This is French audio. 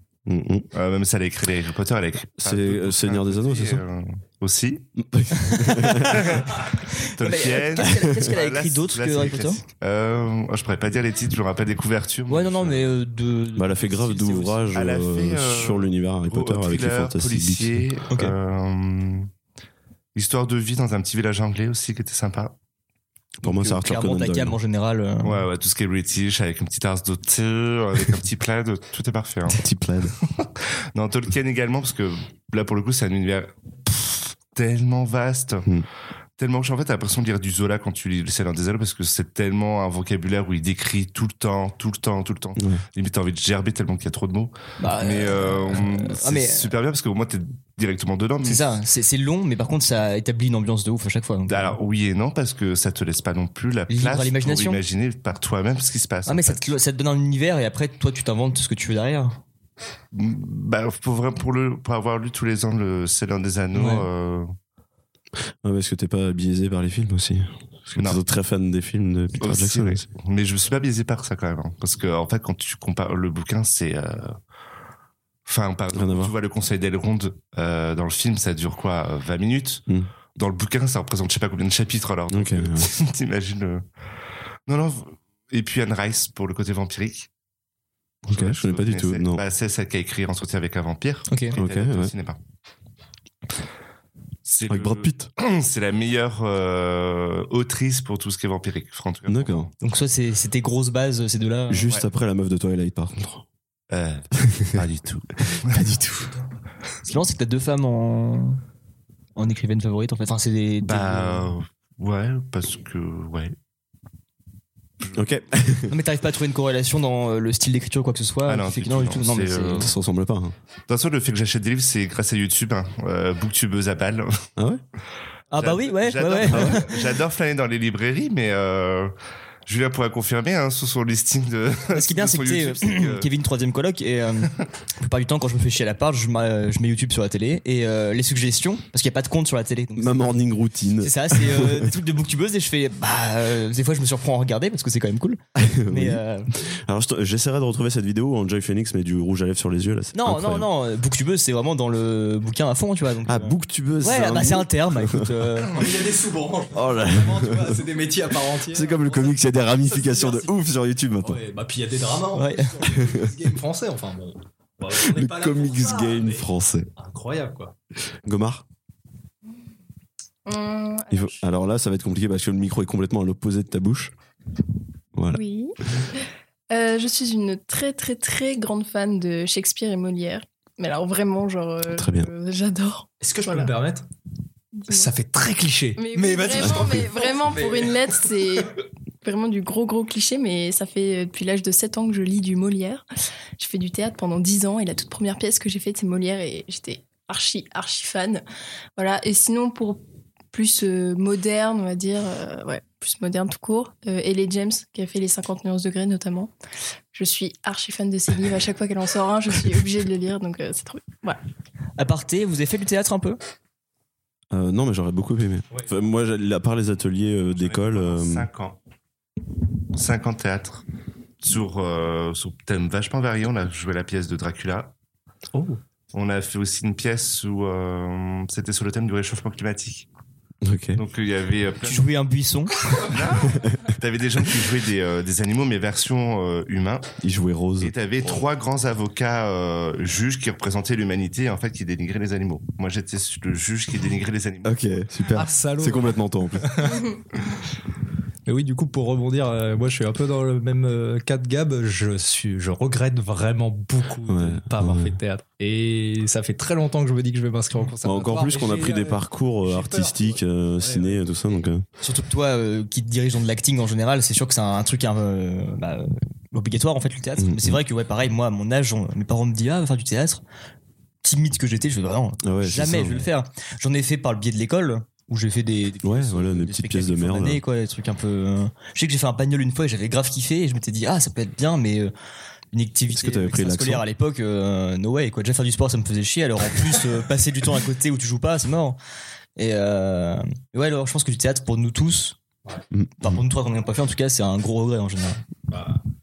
Mm, mm. Euh, même si elle a écrit les Harry Potter, elle a écrit. C'est, euh, Seigneur des Anneaux, c'est ça Euh, Aussi. Mais, euh, Tolkien. qu'est-ce qu'elle- Qu'est-ce qu'elle a Voilà, écrit d'autre là, que c'est Harry les Potter classiques. euh, oh, Je pourrais pas dire les titres, j'aurais pas des couvertures. Ouais, non, non, mais euh, de. Bah, elle a fait grave c'est- c'est aussi- d'ouvrages Elle a fait, euh, euh, sur l'univers Harry Potter avec les thriller, Fantastic Beasts. policier. Ok. euh, histoire de vie dans un petit village anglais aussi qui était sympa. Pour moi, c'est Arthur Clairement, Conan ta Doyle. gamme en général. euh, Ouais, ouais, tout ce qui est british, avec une petite arse d'auteur, avec un petit plaid, tout est parfait. hein. Petit plaid. Non, Tolkien également, parce que là, pour le coup, c'est un univers pff, tellement vaste. Mm. tellement que en fait, t'as l'impression de lire du Zola quand tu lis Le Seigneur des Anneaux parce que c'est tellement un vocabulaire où il décrit tout le temps, tout le temps, tout le temps. Ouais. Limite, t'as envie de gerber tellement qu'il y a trop de mots. Bah, mais euh, on- ah, c'est mais- super bien parce que au moins, t'es directement dedans. mais C'est ça, c'est c'est long, mais par contre, ça établit une ambiance de ouf à chaque fois. donc. Alors oui et non parce que ça te laisse pas non plus la Libre à place pour l'imagination. imaginer par toi-même ce qui se passe. ah, mais ça te, ça te donne un univers et après, toi, tu t'inventes ce que tu veux derrière. Bah, pour, vrai- pour, le, pour avoir lu tous les ans le Seigneur des Anneaux, Ouais. euh, Ouais, parce que t'es pas biaisé par les films aussi. Parce que Non. t'es très fan des films de Peter Aussi, Jackson. ouais. aussi. mais je me suis pas biaisé par ça quand même, hein. parce que en fait quand tu compares le bouquin, c'est, euh, enfin par- Rien à voir. tu vois le Conseil d'Elrond euh, dans le film, ça dure quoi, euh, 20 minutes. Hmm. Dans le bouquin, ça représente je sais pas combien de chapitres alors. donc, Ok, ouais. euh, T'imagines le- Non non. Et puis Anne Rice pour le côté vampirique. Ok, je connais pas du tout, C'est- non. bah, c'est celle qui a écrit Entretien avec un vampire. Ok. qui a été Ok, adaptée au ouais. cinéma. C'est Avec le- Brad Pitt. c'est la meilleure euh, autrice pour tout ce qui est vampirique, en tout cas. D'accord. Donc, soit c'est c'est tes grosses bases, euh, ces deux-là. Juste ouais. après la meuf de Twilight, par contre. Euh, pas du tout. Pas du tout. Ce qui est marrant, c'est que t'as deux femmes en, en écrivaine favorite, en fait. Enfin, c'est des. des- Bah ouais, parce que Euh, ouais. Ok. Non, mais t'arrives pas à trouver une corrélation dans euh, le style d'écriture ou quoi que ce soit. Ah non, qui fait du que- non, du tout. tout, non, Non, mais c'est, c'est- euh, Ça se ressemble pas. hein. De toute façon, le fait que j'achète des livres, c'est grâce à YouTube, hein. Euh, booktubeuse à balles. Ah ouais Ah, bah oui, ouais, ouais, J'adore- ouais. J'adore flâner dans les librairies, mais euh, Julien pourra confirmer hein, sur son listing de. Ce qui est bien, de c'est son que euh, tu sais, YouTube, c'est que- Kevin, troisième coloc, et euh, la plupart du temps, quand je me fais chier à l'appart, je, m'a- je mets YouTube sur la télé et euh, les suggestions, parce qu'il n'y a pas de compte sur la télé. donc Ma morning routine. C'est ça, c'est euh, des trucs de booktubeuse et je fais bah euh, des fois je me surprends à regarder parce que c'est quand même cool. Oui. Mais euh, Alors je te- j'essaierai de retrouver cette vidéo où Joy Phoenix met du rouge à lèvres sur les yeux là. c'est non incroyable. non non, euh, booktubeuse c'est vraiment dans le bouquin à fond, tu vois. Donc, Ah euh, booktubeuse. Ouais, bah, c'est mot- un terme. Écoute, euh, Il y a des sous-branches, Oh là. vraiment, tu vois, c'est des métiers à part entière. C'est comme le comics, il y a des ramifications de ouf sur YouTube maintenant. Ouais, bah puis il y a des dramas en Ouais. plus, sur le comics game français, enfin bon. Bah, on est Le pas là pour comics ça, game mais français. Incroyable quoi. Gomard Hum, il faut- Alors là, ça va être compliqué parce que le micro est complètement à l'opposé de ta bouche. Voilà. Oui. Euh, je suis une très très très grande fan de Shakespeare et Molière. Mais alors vraiment, genre, euh, Très bien. euh, j'adore. Est-ce que je Voilà. peux me permettre Dis-moi. Ça fait très cliché. Mais, oui, Mais vas-y, je Ah, vraiment, t'en prie. mais vraiment, pour une lettre, c'est vraiment du gros gros cliché. Mais ça fait euh, depuis l'âge de 7 ans que je lis du Molière. Je fais du théâtre pendant 10 ans et la toute première pièce que j'ai faite, c'est Molière et j'étais archi archi fan. Voilà. Et sinon, pour plus euh, moderne, on va dire, euh, ouais, plus moderne tout court, euh, Ellie James, qui a fait les 50 nuances degrés notamment. Je suis archi fan de ses livres. À chaque fois qu'elle en sort un, je suis obligée de le lire. Donc euh, c'est trop bien. Voilà. aparté, vous avez fait du théâtre un peu Euh, non, mais j'aurais beaucoup aimé. Enfin, moi, j'ai- à part les ateliers euh, d'école, euh, 5 ans. 5 ans de théâtre. Sur, euh, sur thème vachement varié, on a joué la pièce de Dracula. euh, Oh. On a fait aussi une pièce où euh, c'était sur le thème du réchauffement climatique. ok. Donc il y avait euh, plein Tu jouais un buisson. de- T'avais des gens qui jouaient des, euh, des animaux, mais version euh, humain. Ils jouaient rose. Et t'avais trois grands avocats euh, juges qui représentaient l'humanité, et en fait, qui dénigraient les animaux. Moi, j'étais le juge qui dénigrait les animaux. Ok, super. Ah salaud. c'est complètement toi en plus. Mais oui, du coup, pour rebondir, euh, moi je suis un peu dans le même euh, cas de Gab. Je, suis, je regrette vraiment beaucoup de Ouais, ne pas avoir ouais. fait de théâtre. Et ça fait très longtemps que je me dis que je vais m'inscrire en concert. bah, Encore plus qu'on a pris des parcours j'ai euh, peur. artistiques, euh, ciné, tout ça. Donc, euh, Surtout que toi euh, qui te dirige dans de l'acting en général, c'est sûr que c'est un, un truc euh, bah, euh, obligatoire en fait le théâtre. Mhm. Mais c'est vrai que ouais pareil, moi à mon âge, on- mes parents me disent ah va faire du théâtre. Timide que j'étais, je vais vraiment ah ouais, c'est jamais ça. je vais le faire. J'en ai fait par le biais de l'école où j'ai fait des, des Ouais, voilà, des petites spectacles pièces de fin merde. d'année, quoi, des trucs un peu. euh, Je sais que j'ai fait un bagnole une fois et j'avais grave kiffé et je m'étais dit ah ça peut être bien mais euh, une activité Est-ce que t'avais pris scolaire l'accent à l'époque euh, no way quoi. Déjà faire du sport ça me faisait chier alors en plus euh, passer du temps à côté où tu joues pas c'est mort. Et euh, ouais alors je pense que du théâtre pour nous tous, Mm. enfin pour nous trois qu'on n'a pas fait en tout cas c'est un gros regret en général. Bah.